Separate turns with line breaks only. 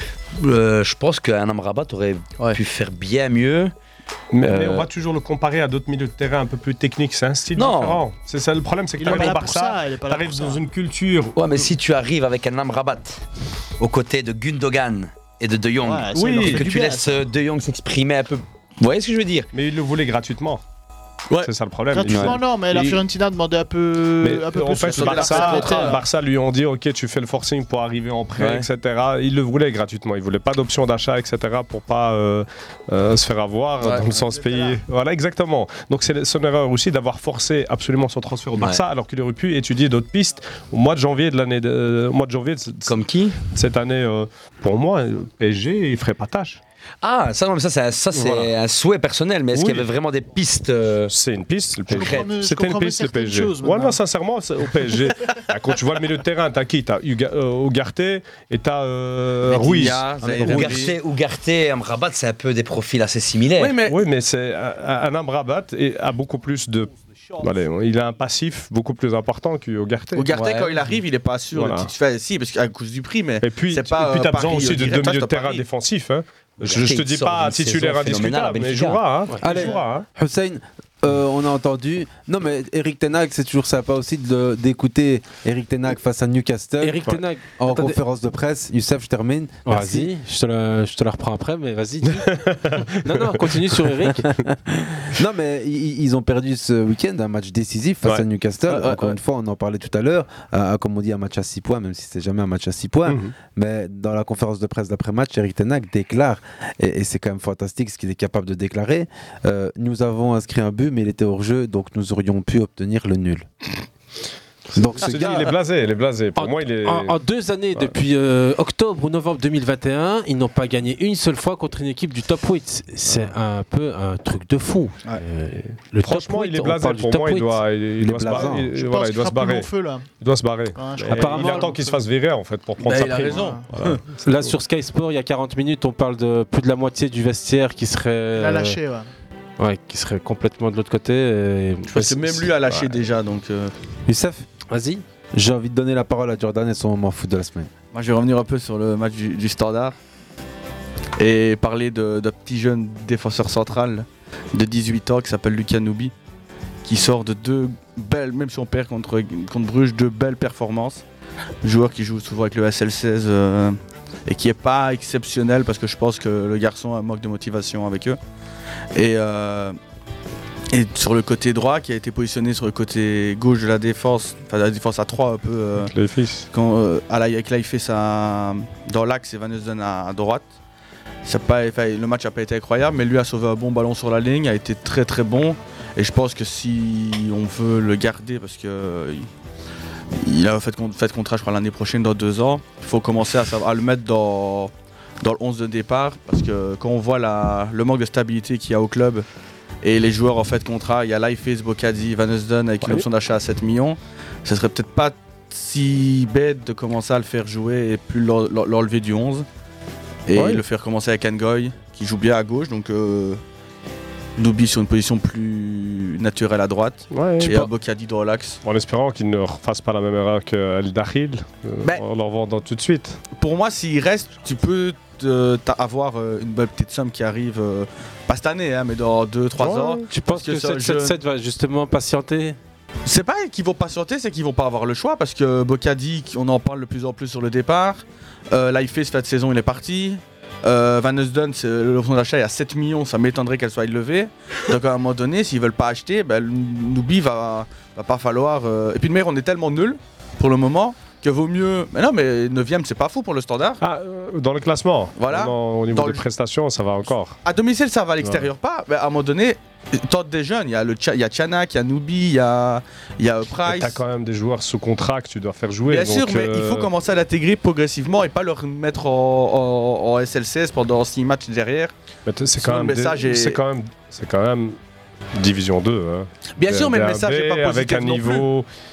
euh, je pense qu'un Amrabat aurait pu faire bien mieux.
Mais, mais
Euh,
on va toujours le comparer à d'autres milieux de terrain un peu plus techniques. C'est un style
Non.
différent. C'est ça le problème, c'est que
Il est
t'arrives
pas
au
là pour
Barça,
ça, il est pas là
t'arrives
pour
dans
ça.
une culture.
Ouais, mais si tu arrives avec un Amrabat aux côtés de Gundogan et de De Jong,
Ouais, ça, il leur fait
que
du
tu
bien,
laisses
ça.
euh, De Jong s'exprimer un peu. Vous voyez ce que je veux dire
Mais il le voulait gratuitement. C'est ça le problème.
Gratuitement,
Il-
non, mais la
il-
Fiorentina demandait un peu,
Mais
un peu
en
plus.
fait,
sur
le
la
Barça,
retraite, euh,
Barça lui ont dit Ok, tu fais le forcing pour arriver en prêt,
Ouais.
etc. Il le voulait gratuitement. Il voulait pas d'option d'achat, etc. pour pas euh, euh, se faire avoir
Ouais.
dans le sens payé. Voilà, exactement. Donc, c'est son erreur aussi d'avoir forcé absolument son transfert au Barça
Ouais.
alors qu'il aurait pu étudier d'autres pistes au mois de janvier de l'année. de- au mois de janvier
Comme qui
Cette année, euh, pour moi, euh, PSG, il ferait pas tâche.
Ah, ça, non, mais ça, c'est un, ça, c'est
Voilà.
un souhait personnel, mais est-ce
Oui.
qu'il y avait vraiment des pistes euh,
C'est une piste, le
PSG.
C'était une piste le PSG. Ouais, non, sincèrement, c'est- au PSG, ah, quand tu vois le milieu de terrain, t'as qui T'as Uga- euh, Ugarte et t'as euh, Ruiz.
Ah,
Ougarté, Ougarté, Amrabat, c'est un peu des profils assez similaires.
Oui, mais, c'est euh, un- un Amrabat et a beaucoup plus de. Allez, il a un passif beaucoup plus important que Ugarte.
Regardez quand il arrive, il est pas sûr.
Voilà.
Le petit fait, si, parce qu'à cause du prix, mais
Et puis,
c'est
tu as
pas. euh,
besoin
Paris,
aussi
euh,
de deux
direct,
milieux de
reste à
terrain
Paris.
défensifs. hein. Je, je
Ugarte,
te
il
dis
sort
pas
d'une
titulaire
saison phénoménale à
indiscutable, mais il
Benfica.
jouera. hein. Il
Allez,
jouera, hein.
Hussein, euh, on a entendu. Non, mais Eric Tenag, c'est toujours sympa aussi de- d'écouter Eric Tenag face à Newcastle.
Eric Tenag.
En
Attendez.
conférence de presse. Youssef, je termine.
Vas-y, je te, la, je te la reprends après, mais vas-y. dis. non, non, continue sur Eric.
non, mais i- i- ils ont perdu ce week-end un match décisif face
Ouais.
à Newcastle.
Ouais, ouais,
Encore une fois, on en parlait tout à l'heure. euh, comme on dit, un match à 6 points, même si c'est jamais un match à 6 points.
Mhm.
Mais dans la conférence de presse d'après-match, Eric Tenag déclare, et, et c'est quand même fantastique ce qu'il est capable de déclarer euh, Nous avons inscrit un but, mais il était hors-jeu, donc nous aurions pu obtenir le nul.
Ah,
Donc
Ah,
Je
ce
te dis,
gars.
il est blasé, il est blasé. Pour moi, il est.
En, en deux années, depuis euh, octobre ou novembre 2021, ils n'ont pas gagné une seule fois contre une équipe du top 8. C'est un peu un truc de fou. Euh, le top
Franchement,
8,
il est
on
blasé.
parle du
Pour
top
moi, il
8.
doit, il, il
Il est
doit se
blasant.
barrer. Il-
Je
voilà,
pense
il doit
qu'il
se
frappe
barrer.
plus mon feu, là.
Il doit se barrer.
je
hein,
Et
crois.
il
Apparemment,
attend qu'il se fasse virer en fait pour prendre
Bah,
sa
il a
prime.
raison.
Voilà.
Là, sur Sky Sport, il y a 40 minutes, on parle de plus de la moitié du vestiaire qui serait. euh,
Il a lâché, ouais.
ouais. qui serait complètement de l'autre côté. et-
Je pense que même lui a lâché déjà, donc. euh,
Youssef, vas-y. J'ai envie de donner la parole à Jordan et son moment foot de la semaine.
Moi, je vais revenir un peu sur le match du, du Standard et parler de- d'un petit jeune défenseur central de 18 ans qui s'appelle Lucas Noubi, qui sort de deux belles, même si on perd contre, contre Bruges, deux belles performances. Joueur qui joue souvent avec le SL16 euh, et qui est pas exceptionnel parce que je pense que le garçon a un manque de motivation avec eux. Et, euh, et sur le côté droit, qui a été positionné sur le côté gauche de la défense, enfin de la défense à 3 un peu. euh, Quand, euh, à la- avec Leifes à- dans l'axe et Van Heusden à, à droite. Ça a pas, enfin, le match n'a pas été incroyable, mais lui a sauvé un bon ballon sur la ligne, a été très très bon. Et je pense que si on veut le garder, parce que euh, il il a fait, con- fait contrat, je crois, l'année prochaine, dans deux ans, il faut commencer à, savoir- à le mettre dans, dans le 11 de départ parce que quand on voit la- le manque de stabilité qu'il y a au club et les joueurs en fait contrat, il y a Life Bocadi, Van Usden avec une option d'achat à 7 millions, ce serait peut-être pas si bête de commencer à le faire jouer et plus l'en- l'en- l'enlever du 11 et
Ouais.
le faire commencer avec Ngoy qui joue bien à gauche donc euh, Doubi sur une position plus naturelle à droite
Tu
et
pas-
un Bocadi dans l'axe.
En espérant qu'il ne refasse pas la même erreur qu'El Dahil, euh,
Bah-
en l'envoyant tout de suite.
Pour moi, s'il reste, tu peux te- t'as- avoir euh, une bonne petite somme qui arrive, euh, pas cette année, hein, mais dans 2-3 ans.
Tu penses que,
ça
7-7-7 va justement patienter
C'est pas qu'ils vont patienter, c'est qu'ils vont pas avoir le choix parce que Bocadi, on en parle de plus en plus sur le départ. Euh, Lifeface, cette saison, il est parti. Euh, Van Usden, c'est- l'option d'achat est à 7 millions, ça m'étonnerait qu'elle soit élevée. Donc à un moment donné, s'ils veulent pas acheter, ben, Nubi va, va pas falloir. euh, Et puis de meilleur, on est tellement nul pour le moment que vaut mieux. Mais non, mais 9ème, c'est pas fou pour le standard.
Ah, euh, dans le classement
Voilà.
Maintenant, au niveau
Dans
des
le-
prestations, ça va encore.
À domicile, ça va, à l'extérieur pas. Mais à un moment donné, tente des jeunes. Il y a le Tcha- il y a Chanak, il y a Nubi, il y a, Ah, il y a Price.
T'as quand même des joueurs sous contrat que tu dois faire jouer.
Bien
donc,
sûr, mais
euh,
il faut commencer à l'intégrer progressivement et pas leur mettre en, en- en SLCS pendant 6 matchs derrière.
mais t- C'est
Sinon,
quand,
le
même des-
message est-
c'est quand même, c'est quand même division 2. hein.
Bien
Des-
sûr, mais le
des
message est
AB,
pas positif
ben, Avec un
non plus.
niveau.